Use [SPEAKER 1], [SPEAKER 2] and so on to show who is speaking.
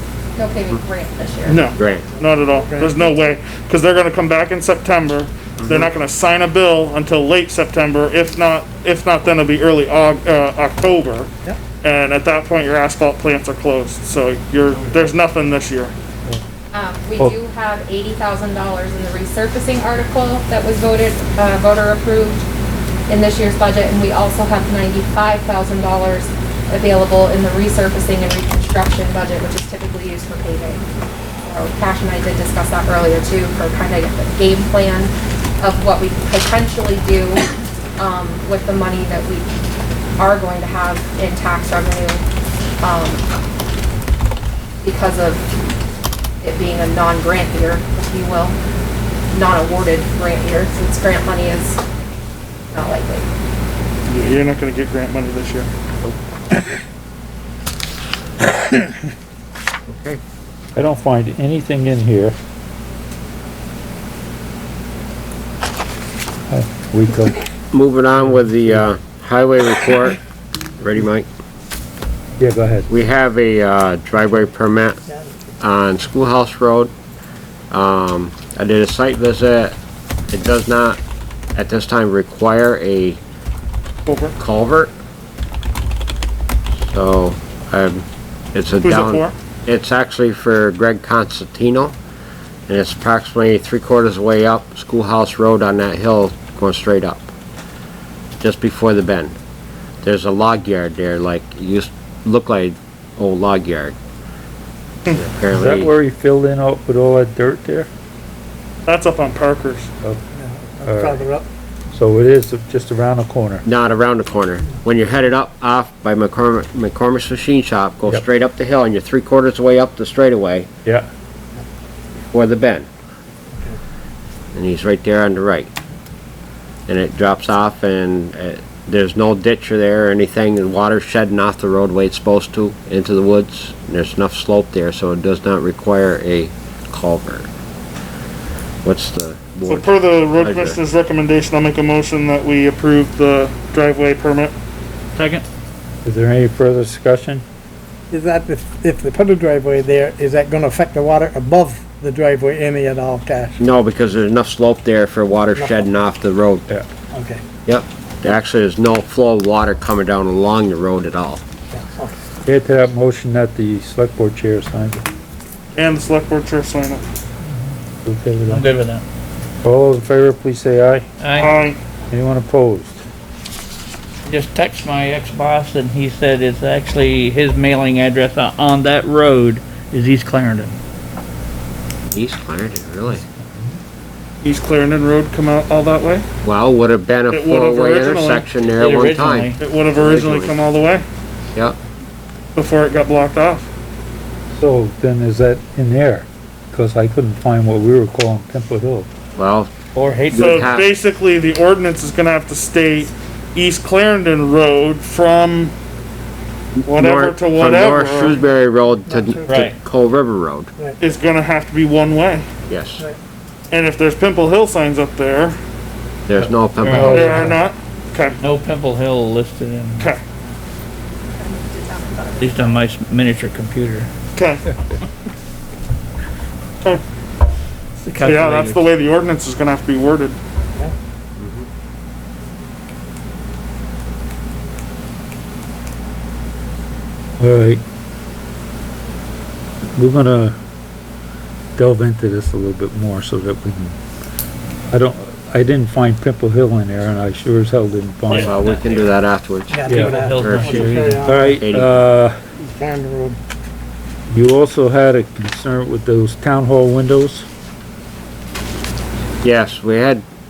[SPEAKER 1] No paving grant this year.
[SPEAKER 2] No,
[SPEAKER 3] Grant.
[SPEAKER 2] not at all. There's no way, because they're gonna come back in September. They're not gonna sign a bill until late September, if not, if not, then it'll be early Aug, uh, October.
[SPEAKER 4] Yep.
[SPEAKER 2] And at that point, your asphalt plants are closed, so you're, there's nothing this year.
[SPEAKER 1] Um, we do have eighty thousand dollars in the resurfacing article that was voted, uh, voter approved in this year's budget, and we also have ninety-five thousand dollars available in the resurfacing and reconstruction budget, which is typically used for paving. So Cash and I did discuss that earlier too, for kind of the game plan of what we potentially do, um, with the money that we are going to have in tax revenue, um, because of it being a non-grant year, if you will, non-awarded grant year, since grant money is not likely.
[SPEAKER 2] You- You're not gonna get grant money this year.
[SPEAKER 3] Okay.
[SPEAKER 4] I don't find anything in here. Uh, We go,
[SPEAKER 3] Moving on with the, uh, highway report. Ready, Mike?
[SPEAKER 4] yeah, go ahead.
[SPEAKER 3] We have a, uh, driveway permit on Schoolhouse Road. Um, I did a site visit. It does not, at this time, require a
[SPEAKER 2] Over.
[SPEAKER 3] culvert. So, um, it's a
[SPEAKER 2] Who's it
[SPEAKER 3] down.
[SPEAKER 2] for?
[SPEAKER 3] It's actually for Greg Constantino, and it's approximately three quarters way up Schoolhouse Road on that hill, going straight up, just before the bend. There's a log yard there, like, it used, look like old log yard. And
[SPEAKER 4] Is that
[SPEAKER 3] Apparently,
[SPEAKER 4] where he filled in all, with all that dirt there?
[SPEAKER 2] That's up on Parker's.
[SPEAKER 4] Or-
[SPEAKER 5] Farther up,
[SPEAKER 4] So it is just around the corner.
[SPEAKER 3] not around the corner. When you're headed up off by McCormick, McCormick's Machine Shop, go
[SPEAKER 4] Yep.
[SPEAKER 3] straight up the hill, and you're three quarters way up the straightaway,
[SPEAKER 4] Yeah,
[SPEAKER 3] or the bend. And he's right there on the right. And it drops off and uh, there's no ditch or there or anything, and water shedding off the road way it's supposed to, into the woods. And There's enough slope there, so it does not require a culvert. What's the
[SPEAKER 2] So
[SPEAKER 3] board?
[SPEAKER 2] per the road
[SPEAKER 3] Okay.
[SPEAKER 2] commissioner's recommendation, I'll make a motion that we approve the driveway permit.
[SPEAKER 6] Second?
[SPEAKER 4] is there any further discussion?
[SPEAKER 5] is that if, if they put a driveway there, is that gonna affect the water above the driveway any at all, Cash?
[SPEAKER 3] No, because there's enough slope there for water shedding off the road.
[SPEAKER 4] Yeah.
[SPEAKER 5] Okay.
[SPEAKER 3] Yep. There Actually, there's no flow of water coming down along the road at all.
[SPEAKER 4] Add to that motion that the select board chair signed it.
[SPEAKER 2] And the select board chair sign it.
[SPEAKER 4] Okay with
[SPEAKER 6] I'm
[SPEAKER 4] that?
[SPEAKER 6] good with that.
[SPEAKER 4] All those in favor, please say aye.
[SPEAKER 6] I
[SPEAKER 2] Aye.
[SPEAKER 4] Anyone opposed?
[SPEAKER 6] just text my ex-boss and he said it's actually his mailing address on- on that road is East Clarendon.
[SPEAKER 3] East Clarendon, really?
[SPEAKER 2] East Clarendon Road come out all that way?
[SPEAKER 3] Well, would have been a
[SPEAKER 2] It would've
[SPEAKER 3] four-way
[SPEAKER 2] originally-
[SPEAKER 3] intersection there at one time.
[SPEAKER 6] Originally.
[SPEAKER 2] It would have originally
[SPEAKER 3] Originally.
[SPEAKER 2] come all the way
[SPEAKER 3] Yep.
[SPEAKER 2] before it got blocked off.
[SPEAKER 4] So then is that in there? Cause I couldn't find what we were calling Temple Hill.
[SPEAKER 3] Well,
[SPEAKER 6] Or Hayden.
[SPEAKER 2] So
[SPEAKER 3] would have-
[SPEAKER 2] basically, the ordinance is gonna have to state East Clarendon Road from whatever
[SPEAKER 3] north-
[SPEAKER 2] to
[SPEAKER 3] From North
[SPEAKER 2] whatever
[SPEAKER 3] Shrewsbury Road to, to
[SPEAKER 6] Right.
[SPEAKER 3] Coal River Road,
[SPEAKER 2] is gonna have to be one way.
[SPEAKER 3] yes.
[SPEAKER 2] And if there's Pimple Hill signs up there,
[SPEAKER 3] There's no
[SPEAKER 6] Oh,
[SPEAKER 3] Pembroke.
[SPEAKER 2] there
[SPEAKER 6] yeah.
[SPEAKER 2] are not, okay,
[SPEAKER 6] No Pimple Hill listed in,
[SPEAKER 2] okay,
[SPEAKER 6] at least on my s- miniature computer.
[SPEAKER 2] okay.
[SPEAKER 6] It's the
[SPEAKER 2] Yeah, that's the
[SPEAKER 6] calculator.
[SPEAKER 2] way the ordinance is gonna have to be worded.
[SPEAKER 4] Alright. We're gonna delve into this a little bit more so that we can, I don't, I didn't find Pimple Hill in there and I sure as hell didn't find it.
[SPEAKER 3] Well, we can do that afterwards.
[SPEAKER 4] Yeah.
[SPEAKER 5] Yeah, do
[SPEAKER 6] Pimple
[SPEAKER 5] that.
[SPEAKER 6] Hill's not
[SPEAKER 3] Sure.
[SPEAKER 6] listed.
[SPEAKER 4] Alright,
[SPEAKER 3] Katie.
[SPEAKER 4] uh,
[SPEAKER 5] Down the road.
[SPEAKER 4] you also had a concern with those town hall windows?
[SPEAKER 3] Yes, we had,